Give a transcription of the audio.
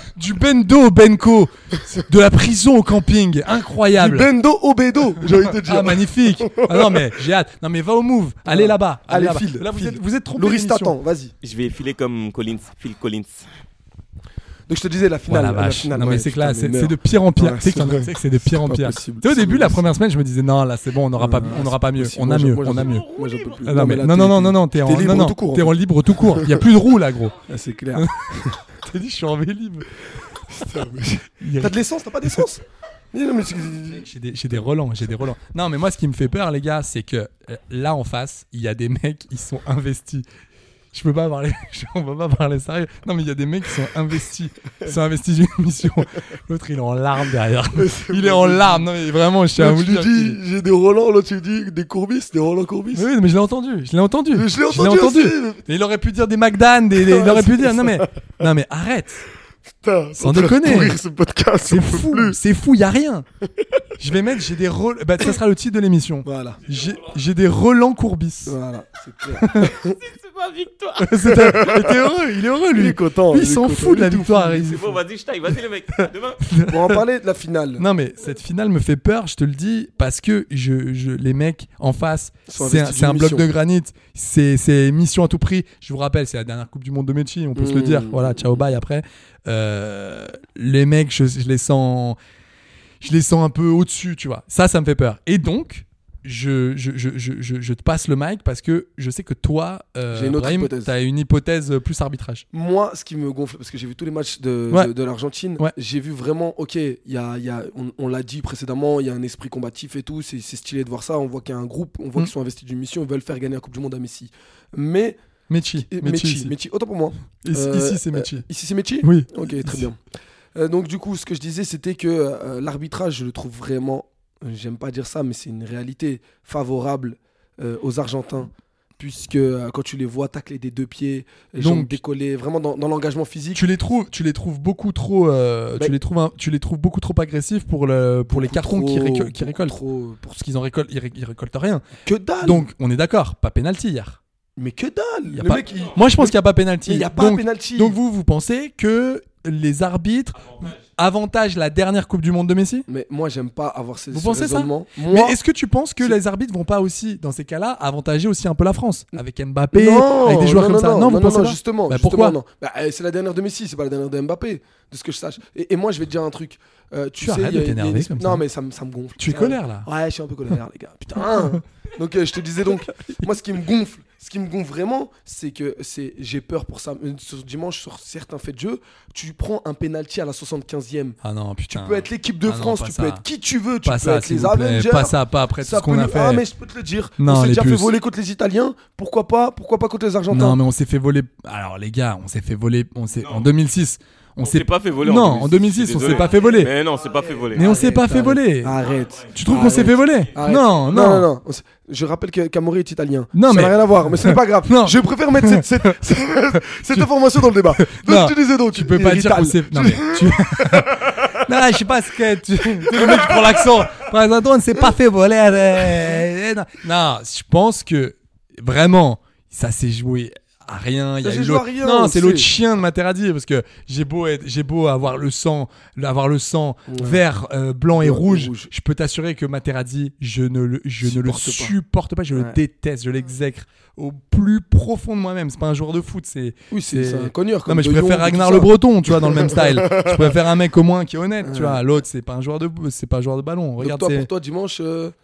Du bendo au benko. De la prison au camping. Du Incroyable. bendo au bédo, j'ai envie de te dire. Ah, magnifique. Ah non, mais j'ai hâte. Non, mais va au move. Allez là-bas. Ah. Allez, là-bas. file, Là, vous file. êtes, vous êtes trompé. Loris d'émission. t'attend, vas-y. Je vais filer comme Collins, Phil Collins. Donc je te disais la Oh finale. la vache. finale, non, mais ouais, c'est que putain, là, mais c'est merde. c'est de pire en pire. Ouais, Tu sais que c'est t'en- vrai. tu sais que c'est de pire en pas pire. Tu possible, sais, au c'est début, pas la possible. première semaine, je me disais, non, là, c'est bon, on n'aura pas, on n'aura pas mieux. Possible, On moi, a j'en- mieux. moi, j'en On a peux mieux. plus. Moi, j'en peux plus. Ah, non, mais- là, non, t'es- non, non, non, non, t'es en, libre non, non, tout court, en t'es en fait. libre tout court. Il y a plus de roue là, gros. Ah, c'est clair. T'as dit, je suis en vélib. T'as de l'essence, t'as pas d'essence Mais non, mais c'est- J'ai des, j'ai des relents, j'ai des relents. Non, mais moi, ce qui me fait peur, les gars, c'est que euh, là, en face, il y a des mecs, ils sont investis. Je peux pas parler, je- on va pas parler sérieux. Non, mais il y a des mecs qui sont investis. Ils sont investis d'une mission. L'autre, il est en larmes derrière. Il est en larmes. Non, mais vraiment, je tiens à Là, vous tu le lui dire. qu'il est- dis, j'ai des Roland, là, tu lui dis des Courbis, des Roland Courbis. Mais oui, mais je l'ai entendu, je l'ai entendu. Mais je l'ai entendu aussi. Et il aurait pu dire des McDan, des, des- il Ouais, aurait pu c'est dire non ça. mais non mais arrête, Putain, Sans on peut déconner. pourrir ce podcast, c'est on peut fou, plus. c'est fou, y a rien. Je vais mettre j'ai des rel- bah ça sera le titre de l'émission. Voilà, J'ai j'ai des relents courbis. voilà, c'est clair. C'est pas victoire. C'est un- et t'es heureux, il est heureux lui. Il est content, Lui, il il est s'en content, fout de il la est tout victoire. il- Bon, vas-y, je taille, vas-y les mecs. Demain. Bon, on va parler de la finale. Non mais cette finale me fait peur, je te le dis, parce que je, je- les mecs en face, sont c'est un, investis c'est un d'une bloc mission. de granit, c'est c'est mission à tout prix. Je vous rappelle, c'est la dernière Coupe du Monde de Messi, on peut se le dire. Mmh. Voilà, ciao bye après. Euh, les mecs, je, je les sens, je les sens un peu au-dessus, tu vois. Ça, ça me fait peur. Et donc. Je, je, je, je, je- je te passe le mic parce que je sais que toi, euh, J'ai une autre Brahim, hypothèse. t'as une hypothèse plus arbitrage. Moi, ce qui me gonfle, parce que j'ai vu tous les matchs de, Ouais. de, de l'Argentine, Ouais. j'ai vu vraiment, ok, il y a, il y a- on, on l'a dit précédemment, il y a un esprit combatif et tout, c'est c'est stylé de voir ça, on voit qu'il y a un groupe, on voit Mm. qu'ils sont investis d'une mission, ils veulent faire gagner la Coupe du Monde à Messi. Mais, Mechi. et- Mechi Messi, ici. Messi, autant pour moi. Ici, Euh, ici, c'est euh, Mechi. Ici, c'est Messi Oui. Ok, très Ici. bien. Euh, donc du coup, ce que je disais, c'était que euh, l'arbitrage, je le trouve vraiment, euh, j'aime pas dire ça, mais c'est une réalité favorable euh, aux Argentins. Puisque euh, quand tu les vois tacler des deux pieds, les Donc- jambes décollées, vraiment dans, dans l'engagement physique, tu les trouves tu les trouves beaucoup trop euh, Bah, tu les trouves un- tu les trouves beaucoup trop agressifs pour le pour les beaucoup cartons qui, trop- récol- qui beaucoup récoltent trop- pour pour ce qu'ils en récoltent ils, ré- ils récoltent rien que dalle donc on est d'accord pas penalty hier Mais que dalle Y a Le pas- mec, il... moi je pense qu'il n'y a pas penalty il n'y a pas donc, pénalty. donc vous vous pensez que les arbitres avantagent la dernière coupe du monde de Messi Mais moi, j'aime pas avoir ces vous pensez ça raisonnements. Mais est-ce que tu penses que c'est- les arbitres vont pas aussi, dans ces cas-là, avantager aussi un peu la France Avec Mbappé, non, avec des joueurs non, comme non, ça Non, vous non, pensez non, pas justement. Bah, justement, Pourquoi non. Bah, euh, c'est la dernière de Messi, c'est pas la dernière de Mbappé, de ce que je sache. Et, et moi, je vais te dire un truc. Euh, tu Tu sais, arrêtes il y a- de il y a t'énerver une- comme ça. Non, mais ça, me- ça me gonfle. Tu es putain. colère, là. Ouais, je suis un peu colère, les gars. Putain. donc, euh, je te disais donc, moi, ce qui me gonfle, ce qui me gonfle vraiment, c'est que c'est j'ai peur pour ça. Euh, Sur dimanche, sur certains faits de jeu, tu prends un penalty à la 75e. Ah non, putain. Tu peux être l'équipe de Ah non, France, pas tu ça. peux être qui tu veux, tu Pas peux ça, être s'il les vous plaît. Avengers. Pas ça, pas après tout Ça ce qu'on peut a nous- fait. Ah, mais je peux te le dire. Non, on s'est les déjà fait puces. voler contre les Italiens. Pourquoi pas Pourquoi pas contre les Argentins Non, mais on s'est fait voler. Alors, les gars, on s'est fait voler. On s'est... En 2006, on, On s'est pas fait voler. Non, en 2006, je suis on s'est désolé. pas fait voler. Mais non, on s'est pas fait voler. Mais on s'est pas fait Arrête, voler. Arrête. Tu trouves qu'on s'est Arrête. fait voler Arrête. Non, non. non, non, non. On s- Je rappelle que Camori est italien. Non, ça mais- n'a rien à voir, mais ce n'est pas grave. Non. Je préfère mettre cette, cette, cette, cette information dans le débat. Non. Donc, tu disais donc. Tu peux pas dire qu'on s'est. Non, mais tu. non, là, je sais pas ce que. Tu... Le mec prend l'accent. Par exemple, on s'est pas fait voler. euh, euh, Non, Non, je pense que vraiment, ça s'est joué à rien. Il y Ça, a j'ai eu joué l'autre- à rien, non, on c'est l'autre sait. chien de Materazzi parce que j'ai beau être- j'ai beau avoir le sang, avoir le sang vert, euh, blanc et Blanc et rouge, je peux t'assurer que Materazzi, je ne le, je ne le Supporte pas. supporte pas, je le Ouais. déteste, je l'exècre au plus profond de moi-même. C'est pas un joueur de foot, c'est Oui, c'est- c'est un cogneur, Non comme mais je De préfère Jong et Ragnar tout le ça. Breton, tu vois, dans le même style. Je préfère un mec au moins qui est honnête, tu Ouais. vois. L'autre, c'est pas un joueur de c'est pas un joueur de ballon. Regarde toi, c'est- pour toi, dimanche. euh,